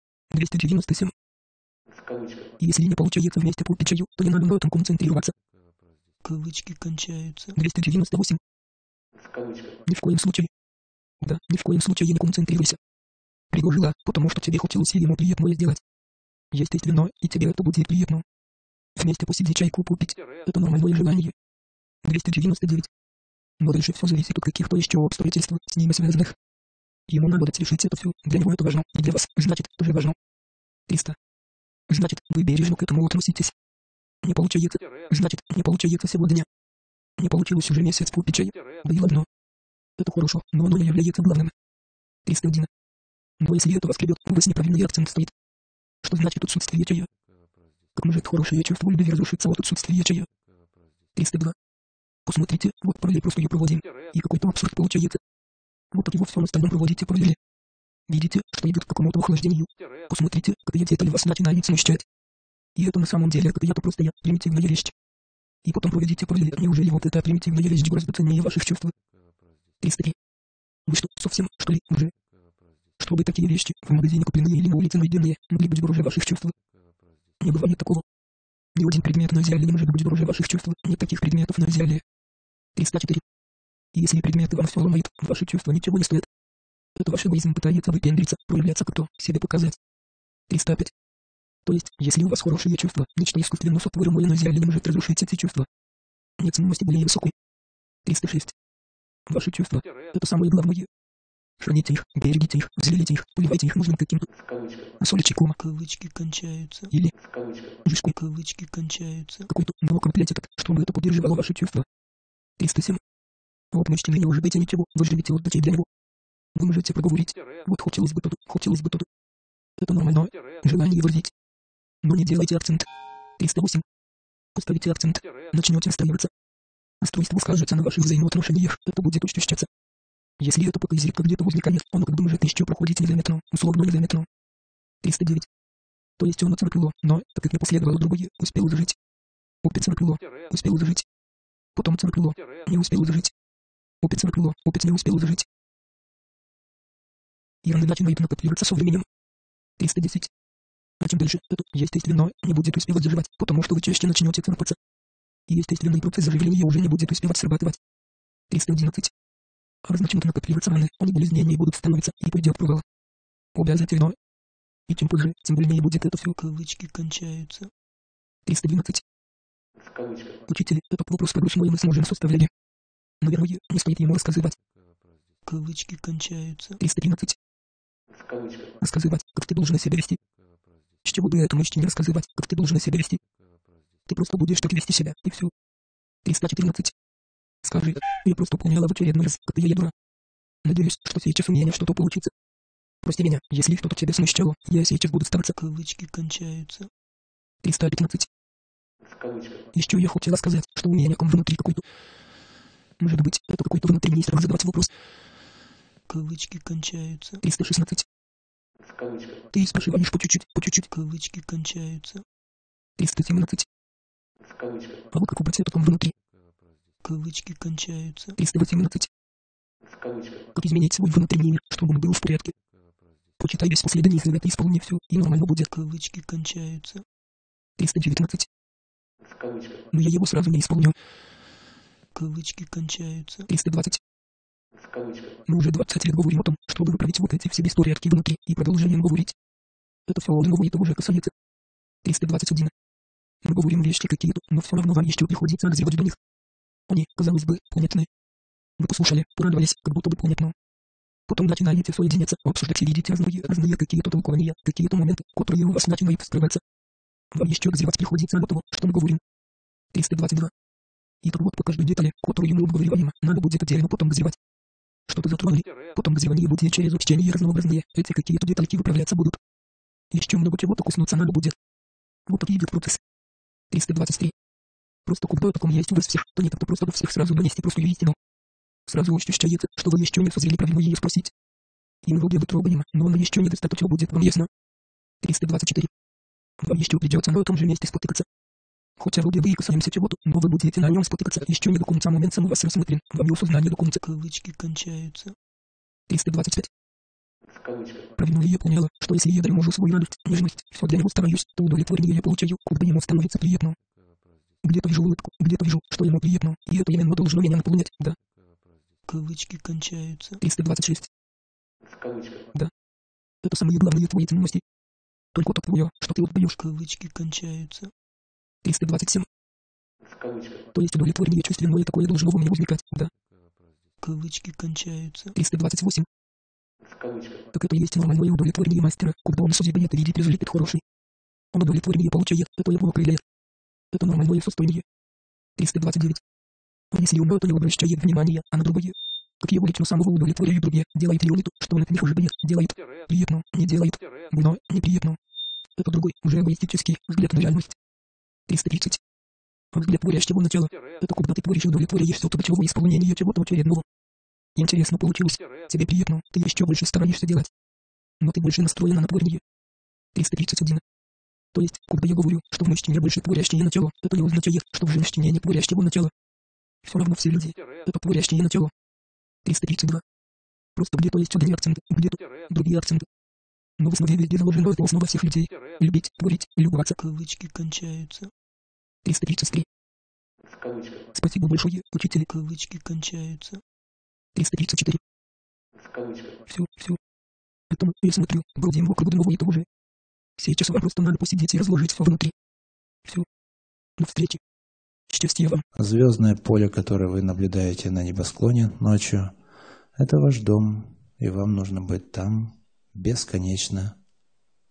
297. в кавычках, Если не получается вместе попить чаю, то не надо на этом концентрироваться. Кавычки кончаются, 298. в кавычках, Ни в коем случае. Да, ни в коем случае не концентрируйся. Предложила, потому что тебе хотелось ему приятное сделать. Естественно, и тебе это будет приятно. Вместе посидеть чайку попить. Это нормальное желание. 299. Но дальше все зависит от каких-то еще обстоятельств, с ними связанных. Ему надо дать решить это все. Для него это важно, и для вас, значит, тоже важно. 300. Значит, вы бережно к этому относитесь. Не получается. Значит, не получается сегодня. Не получилось уже месяц попить чай. Да и ладно. Это хорошо, но оно не является главным. 301. Но если это вас гребет, у вас неправильный акцент стоит. Что значит отсутствие чая? Как может хорошее чувство любви разрушиться от отсутствия чая? 302. Посмотрите, вот параллель просто ее проводим. И какой-то абсурд получается. Вот так его все остальном проводите параллели. Видите, что идет к какому-то охлаждению. Посмотрите, какая деталь вас начинает смущать. И это на самом деле какая-то простая, примитивная вещь. И потом проведите параллель. Неужели вот эта примитивная вещь гораздо ценнее ваших чувств? 303. Вы что, совсем, что ли, уже? Чтобы такие вещи, в магазине купленные или на улице найденные, могли быть дороже ваших чувств? Не бывает такого. Ни один предмет на изъяле не может быть дороже ваших чувств, нет таких предметов на изъяле. 304. И если предметы вам все ломают, ваши чувства ничего не стоят. Это ваш эгоизм пытается выпендриться, проявляться как-то, себе показать. 305. То есть, если у вас хорошие чувства, нечто искусственно сотворенное на изъяле не может разрушить эти чувства. Нет ценности более высокой. 306. Ваши чувства — это самое главное. Храните их, берегите их, взлелите их, поливайте их нужным каким-то кавычках, соличком кавычки кончаются, или в кавычках, жижкой кавычки кончаются, какой-то новокомплектик, чтобы это поддерживало ваши чувства. 307. Вот мужчине не уже дайте ничего, вы живете отдачей для него. Вы можете проговорить, вот хотелось бы то хотелось бы то Это нормально, желание выразить. Но не делайте акцент. 308. Поставите акцент, начнете настраиваться. Устройство скажется на ваших взаимоотношениях, это будет учащаться. Если это пока изредка где-то возникает, оно как бы может еще проходить незаметно, условно незаметно. 309. То есть он оцарапило, но, так как не последовало другое, успел зажить. Опять царапило, успел зажить. Потом царапило, не успел зажить. Опять царапило, опять не успел зажить. И раны начинают накапливаться со временем. 310. А чем дальше, это, естественно, не будет успевать заживать, потому что вы чаще начнете царапаться. И естественный процесс заживления уже не будет успевать срабатывать. 311. А значит накапливаться раны, они болезненнее будут становиться, и пойдет провал. Обязательно. И чем позже, тем больнее будет это все. Кавычки кончаются. 312. В кавычках. Учитель, этот вопрос по-прочему мы сможем составлять. Наверное, не стоит ему рассказывать. Кавычки кончаются. 313. В кавычках. Рассказывать, как ты должен себя вести. С чего бы это мужчине рассказывать, как ты должен себя вести? Ты просто будешь так вести себя, и все. 314. Скажи, я просто поняла в очередной раз, какая я дура. Надеюсь, что сейчас у меня что-то получится. Прости меня, если что-то тебя смущало, я сейчас буду стараться. Кавычки кончаются. 315. В кавычках. Еще я хотела сказать, что у меня неком внутри какой-то... Может быть, это какой-то внутренний страх задавать вопрос. Кавычки кончаются. 316. В кавычках. Ты спрашиваешь по чуть-чуть, по чуть-чуть. Кавычки кончаются. 317. В кавычках. А вот как убрать это там внутри. Кавычки кончаются. 318. В кавычках. Как изменить свой внутренний мир, чтобы он был в порядке. Почитай весь последний совет и исполни все, и нормально будет. Кавычки кончаются. 319. В кавычках. Но я его сразу не исполню. Кавычки кончаются. 320. В кавычках. Мы уже 20 лет говорим о том, чтобы выправить вот эти все беспорядки внутри, и продолжаем говорить. Это все одного и того же касается. 321. Мы говорим вещи какие-то, но все равно вам еще приходится развивать до них. Они, казалось бы, понятны. Вы послушали, порадовались, как будто бы понятно. Потом начинаете соединяться, обсуждать и видеть разные, разные какие-то толкования, какие-то моменты, которые у вас начинают вскрываться. Вам еще развивать приходится до того, что мы говорим. 322. И вот по каждой детали, которую мы обговариваем, надо будет отдельно потом развивать. Чтобы затронули, потом развивание будет через чтение разнообразные, эти какие-то детальки выправляться будут. Еще много чего-то коснуться надо будет. Вот такие идет процесс. 323. Просто когда таком есть у вас всех, то не так-то просто до всех сразу донести простую истину. Сразу ощущается, что вы еще не созрели правильно ее спросить. И вроде бы трогаем, но она еще недостаточно будет вам ясно. 324. Вам еще придется на том же месте спотыкаться. Хотя вроде бы и касаемся чего-то, но вы будете на нем спотыкаться. Еще не до конца момента мы вас рассмотрим. Вам его сознание до конца. Кавычки кончаются. 325. В кавычках. Правильно ли я поняла, что если я дарю мужу свою радость, нежность, все для него стараюсь, то удовлетворение я получаю, когда ему становится приятно. Где-то вижу улыбку, где-то вижу, что ему приятно, и это именно должно меня наполнять, да. Кавычки кончаются. 326. В кавычках. Это самые главные твои ценности. Только то твое, что ты отдаешь. Кавычки кончаются. 327. В кавычках. То есть удовлетворение чувственное такое должно у меня возникать, да. Кавычки кончаются. 328. В кавычках. Так это и есть нормальное удовлетворение мастера, когда он созидает и видит результат хороший. Он удовлетворение получает, это его окрыляет. Это нормальное состояние. 329. А если он на это не обращает внимания, а на другое? Как его лично самого удовлетворяют другие, делает ли он это, что он от них ожидает, делает. Приятно, не делает. Больно, неприятно. Это другой, уже эгоистический взгляд на реальность. 330. А взгляд творящего начала. Это когда ты творишь и удовлетворяешь все то чего исполнение чего-то очередного. Интересно получилось. Тебе приятно, ты еще больше стараешься делать. Но ты больше настроена на творение. 331. То есть, когда я говорю, что в мужчине больше творящее начало, это не означает, что в женщине нет творящего начала. Все равно все люди — это творящее начало. 332. Просто где-то есть один акцент, где-то другие акценты. Но в основе везде заложена эта основа всех людей. Любить, творить, любоваться. Кавычки кончаются. 333. В кавычках. Спасибо большое, учитель. Кавычки кончаются. 334. В кавычках. Все, все. Это мы, я смотрю, бродим вокруг одного и того же. Сейчас вам просто надо посидеть и разложить все внутри. Все. До встречи. Счастья вам. Звездное поле, которое вы наблюдаете на небосклоне ночью, это ваш дом, и вам нужно быть там бесконечно